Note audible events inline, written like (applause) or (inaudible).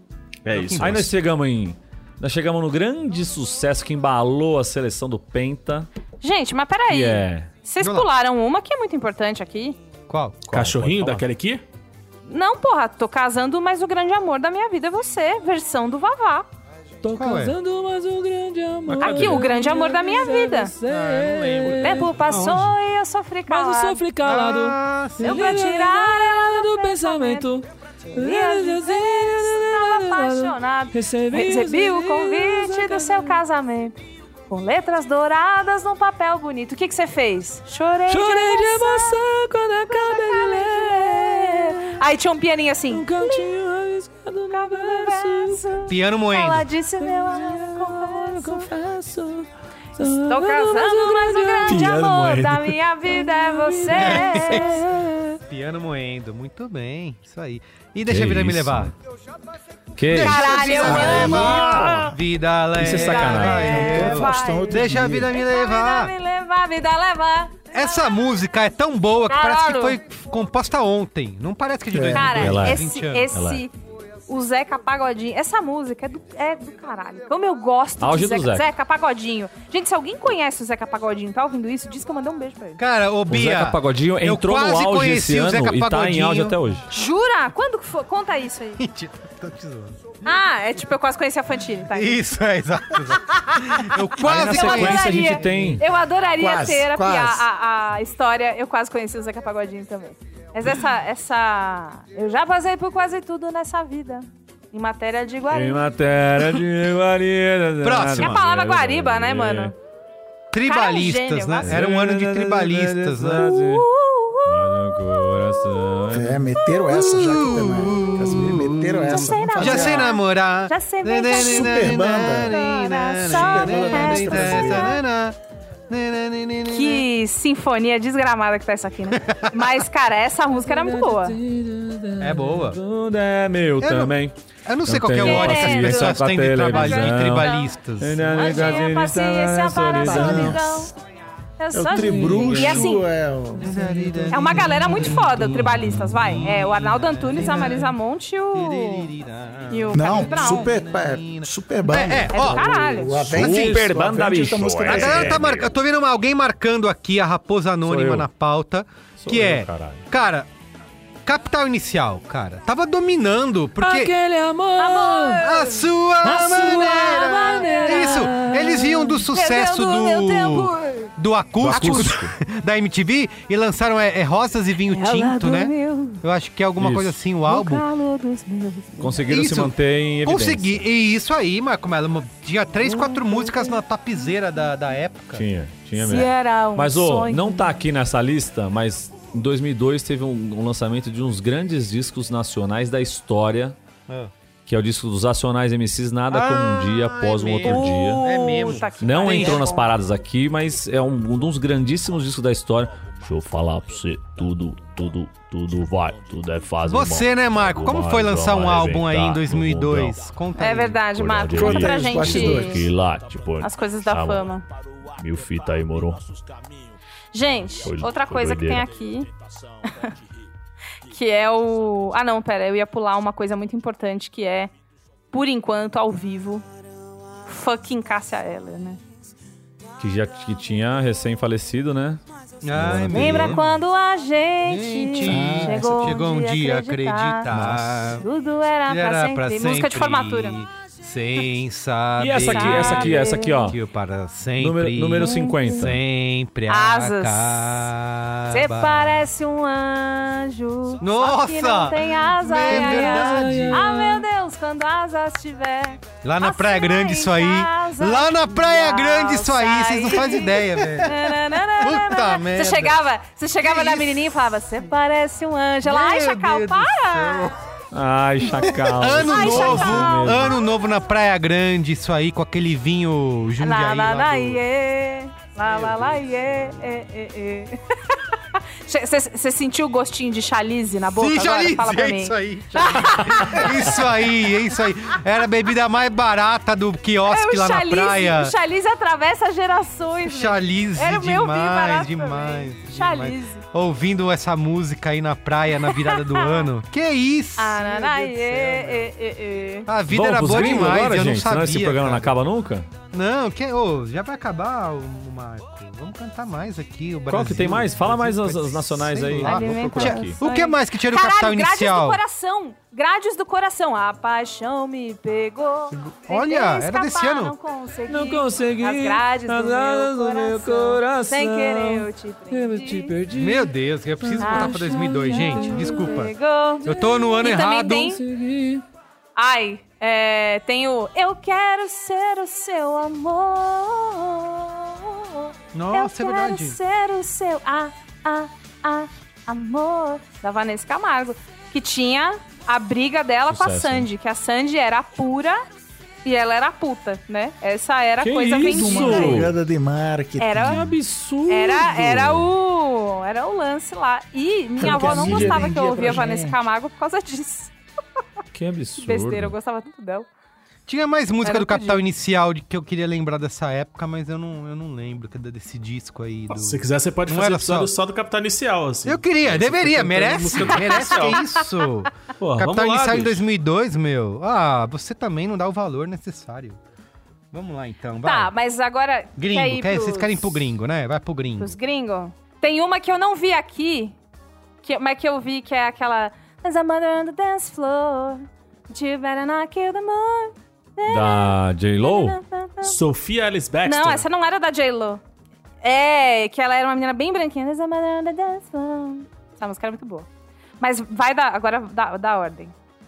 é isso. aí nós chegamos em... Nós chegamos no grande sucesso que embalou a seleção do Penta, Gente, mas peraí. que é... Vocês Vamos lá. pularam uma que é muito importante aqui. Qual? Cachorrinho Pode daquela falar. aqui? Não, porra, tô casando, mas o grande amor da minha vida é você. Versão do Vavá. Tô Qual é? casando, mas o grande amor... Aqui, Ah, o grande amor da minha vida. Você. eu não lembro. Tempo passou e eu sofri calado. Mas eu sofri Tá calado. Ah, sim. Eu pra tirar ela do pensamento. E às vezes estava apaixonado. Recebi, Recebi o convite do seu casamento. Com letras douradas num papel bonito. O que que você fez? Chorei Chorei, de de emoção. emoção quando acabei de ler. Aí tinha um pianinho assim. Um cantinho arriscado no verso. Piano Ela moendo. disse meu amor, Eu confesso. Tô casando, mas o grande Piano amor moído. da minha vida é você. Piano moendo, muito bem, isso aí. E deixa a vida me isso? levar. Que? Caralho, eu amo. Vida leva. Isso é sacanagem. Então, vai. Faustão, outro É, Deixa a dia. vida me Vida levar. me levar, vida levar. Essa música é tão boa que parece que Claro. foi composta ontem. Não parece que é de É. 2002. Cara, Ela é. esse, 20 anos. Ela é. esse, o Zeca Pagodinho, essa música é do, é do caralho. Como eu gosto Auge de do Zeca, Zeca. Pagodinho. Gente, se alguém conhece o Zeca Pagodinho e tá ouvindo isso, diz que eu mandei um beijo pra ele. Cara, ô O Bia, Zeca Pagodinho eu entrou no quase auge conheci esse o Zeca ano e tá em Pagodinho. auge até hoje. Jura? Quando que foi? Conta isso aí. (laughs) Mentira, tô te zoando. Ah, é tipo, eu quase conheci a Fantine, tá? Isso, é exato. (laughs) exato. Eu Aí na quase sequência a conheci. gente tem... Eu adoraria Quase, ter a, quase. a- a história. Eu quase conheci o Zeca Pagodinho também. Mas essa, essa. Eu já passei por quase tudo nessa vida. Em matéria de Em Guarani. matéria de guarida... Próximo. É a palavra guariba, né, mano? Tribalistas, Cara, é um né? Era um ano de tribalistas, né? Uh, É, meteram essa já que também. Casimiro, meteram essa. sei Vamos não. fazer Já sei uma- namorar. Já sei namorar. Super Que sinfonia desgramada que tá isso aqui, né? Mas, cara, essa música era muito boa. É boa. Tudo é meu não- também. Eu não sei Não qual que é o tem ódio que as paciência pessoas com a têm de, trabali- televisão. de tribalistas. Hoje é paciência para a solidão. Eu É sou o tribruxo, E assim, é o... é uma galera muito foda, tribalistas, vai. É o Arnaldo Antunes, a Marisa Monte e o. E o Não, Carlos Brown. super, é, super banda. É, é, É do ó. caralho. O Avenged- Super o banda, Avenged bicho, é música A da- galera tá marcando. Eu tô vendo uma- alguém marcando aqui a raposa anônima eu. na pauta. Sou que eu, é. caralho. Cara, Capital Inicial, cara. Tava dominando, porque. Aquele amor. A sua, maneira. Isso! Eles vinham do sucesso Perdendo meu do. tempo. Do acústico, Do acústico. (laughs) da MTV e lançaram é, é Rosas e Vinho Tinto, né? dormiu Eu acho que é alguma Isso. coisa assim, o no álbum. calor dos meus. Conseguiram Isso. se manter em evidência. Consegui. E isso aí, Marco Melo. Tinha três, quatro músicas na topzeira da, da época. Tinha, tinha Se mesmo. era um Mas, ô, sonho. não tá aqui nessa lista, mas em 2002 teve um, um lançamento de uns grandes discos nacionais da história, Ah. que é o disco dos Racionais MCs, Nada Como Um Dia Ah, Após é um Outro mesmo. Dia. É mesmo. Puta que Não pariu. entrou nas paradas aqui, mas é um, um dos grandíssimos discos da história. Deixa eu falar pra você, tudo, tudo, tudo vai, tudo é fácil. Você, irmão. né, Marco? Tudo Como vai, foi lançar um vamos álbum aí em arrebentar no mundão. 2002? Conta aí. É verdade, Olha Marco. onde Conta ele pra é, gente Que lá, tipo, as coisas da chama. fama. Mil fita aí, moro. Gente, Foi- outra foi coisa que tem doideira. aqui. (laughs) que é o. Ah, não, pera, eu ia pular uma coisa muito importante que é, por enquanto, ao vivo, fucking Cássia Eller, né? Que já que tinha recém-falecido, né? Ai, Ah, meu Lembra Deus. quando a gente, Gente, chegou, chegou um dia acreditar. Tudo era, Era pra, sempre. pra sempre. Música de formatura. Sem saber. E essa aqui, essa aqui, essa aqui, ó. Que o para sempre. Número, número 50. Sempre Asas. acaba. Você parece um anjo. Só que não Nossa! tem asa. É ai, ai, ai. verdade. Ah, meu Deus, quando asas tiver. Lá na Assim Praia Grande em isso aí. casa, Lá na Praia já Grande isso aí. Vocês não saí. fazem ideia, velho. Puta merda. Você chegava, você chegava Que na isso? menininha e falava: Você parece um anjo. Ela, ai, Meu Chacal, Deus do para! (laughs) Ai, chacal. Ano Ai, novo. Chacal. Ano novo na Praia Grande isso aí com aquele vinho Lá, Jundiaí. lá, lá lá, do- iê. Lá, lá, lá, iê. ê, ê, ê. (laughs) Você sentiu o gostinho de chalice na boca? Sim, agora? Jalice, Fala pra é mim. isso aí. (laughs) Jalice. isso aí, é isso aí. Era a bebida mais barata do É, quiosque o lá na chalice- praia. O chalice atravessa gerações. né? Chalice Era o meu vinho demais, barato demais, também. demais. Chalice. Ouvindo essa música aí na praia na virada (laughs) do ano. Que isso? Arará, Meu Deus do céu, Ah, iê, velho. ê, ê, ê. A vida Vamos era pros boa gringos demais, agora, eu gente? não sabia. Senão esse programa não cara. acaba nunca? Não, que, ô, já vai acabar o, o Marco. Vamos cantar mais aqui. O Brasil, que tem mais? Fala mais as- as nacionais sei aí. lá. Alimenta- Tinha- aqui. O que mais que tinha no Capital Caralho, grades do Inicial? coração. Grades do coração. A paixão me pegou. Tentei Olha, era desse escapar, ano. Não consegui. Não consegui. As grades do, As grades meu, do meu coração. coração. Sem querer eu te prendi. perdi. Meu Deus, eu preciso voltar pra 2002, gente. Desculpa. Pegou. Eu tô no ano E também errado. tem- Ai, é, tem o Eu quero ser o seu amor. Nossa, eu é quero verdade. ser o seu ah, ah, ah, amor. Da Vanessa Camargo. Que tinha a briga dela com a Sucesso, Sandy. Que a Sandy era pura e ela era puta, né? Essa era a Que coisa isso? vendida. aí. Jogada de marketing. Era- absurdo. Era, era o. Era o lance lá. E Tanto minha avó que a não mídia gostava que vendia eu ouvia a pra Vanessa gente. Camargo por causa disso. Que absurdo. Besteira, eu gostava tanto dela. Tinha mais música Era do outro Capital Inicial de que eu queria lembrar dessa época, mas eu não, eu não lembro que é desse disco aí. Do... Nossa, se quiser, você pode Não fazer era episódio só- só... do Capital Inicial, assim. Eu queria, Você deveria, cantando merece. música do Merece, que Capital isso? Porra, (laughs) Capital vamos lá, Inicial em bicho. 2002, meu. Ah, você também não dá o valor necessário. Vamos lá então, vai. Tá, mas agora. gringo, quer ir quer- vocês pros- querem ir pro gringo, né? Vai pro gringo. Pros gringos? Tem uma que eu não vi aqui, que, mas que eu vi que é aquela. There's a mother on the dance floor. You better not kill the moon. Da J-Lo? Sophia Alice Baxter. Não, essa não era da J-Lo. É, que ela era uma menina bem branquinha. There's a mother on the dance floor. Essa música era muito boa. Mas vai da, agora da, da ordem.